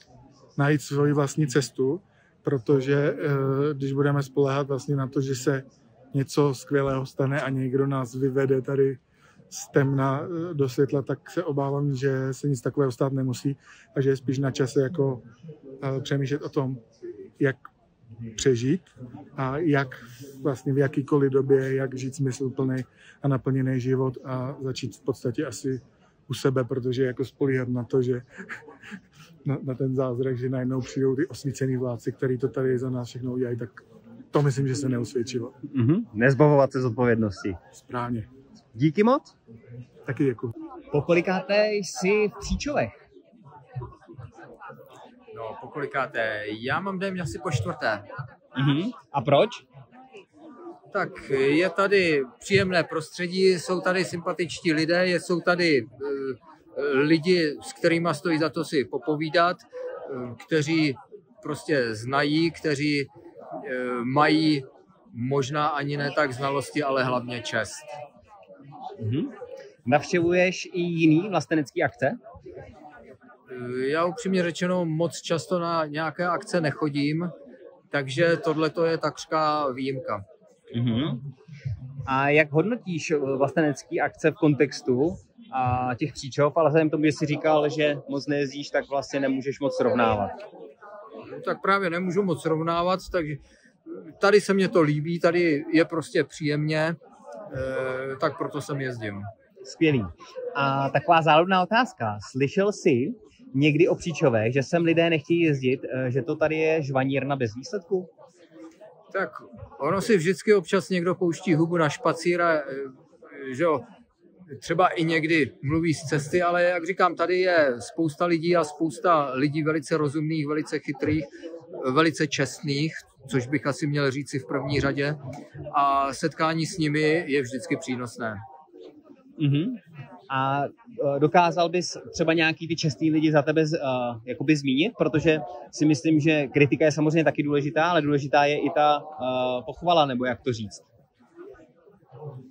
najít svoji vlastní cestu, protože uh, když budeme spolehat vlastně na to, že se něco skvělého stane a někdo nás vyvede tady z temna eh, do světla, tak se obávám, že se nic takového stát nemusí a že je spíš na čase jako uh, přemýšlet o tom, jak přežít a jak vlastně v jakýkoliv době, jak žít smysluplný a naplněný život a začít v podstatě asi u sebe, protože jako spolíhat na to, že na, na ten zázrak, že najednou přijdou ty osvícený vládci, který to tady za nás všechno udělají, tak to myslím, že se neusvědčilo. Mhm. Nezbavovat se z odpovědnosti. Správně. Díky moc. Taky děkuji. Po kolikáté jsi v Příčovech? No, pokolikáté? Já mám dojem, že asi po čtvrté. Mhm. A proč? Tak je tady příjemné prostředí, jsou tady sympatičtí lidé, jsou tady eh, lidi, s kterými stojí za to si popovídat, eh, kteří prostě znají, kteří eh, mají možná ani ne tak znalosti, ale hlavně čest. Mhm. Navštěvuješ i jiný vlastenecký akce? Eh, Já upřímně řečeno moc často na nějaké akce nechodím, takže tohle je takřka výjimka. Mhm. A jak hodnotíš eh, vlastenecký akce v kontextu a těch příčov, ale vzhledem tomu, že jsi říkal, že moc nejezdíš, tak vlastně nemůžeš moc srovnávat. tak právě nemůžu moc srovnávat, takže tady se mně to líbí, tady je prostě příjemně, tak proto sem jezdím. Skvělý. A taková záludná otázka. Slyšel jsi někdy o příčovech, že sem lidé nechtějí jezdit, eh, že to tady je žvanírna bez výsledku? Tak ono si vždycky občas někdo pouští hubu na špacíra, eh, že jo, třeba i někdy mluví z cesty, ale jak říkám, tady je spousta lidí a spousta lidí velice rozumných, velice chytrých, velice čestných, což bych asi měl říci v první řadě. A setkání s nimi je vždycky přínosné. Mhm. A eh, dokázal bys třeba nějaký ty čestný lidi za tebe uh, jakoby zmínit, protože si myslím, že kritika je samozřejmě taky důležitá, ale důležitá je i ta uh, pochvala, nebo jak to říct.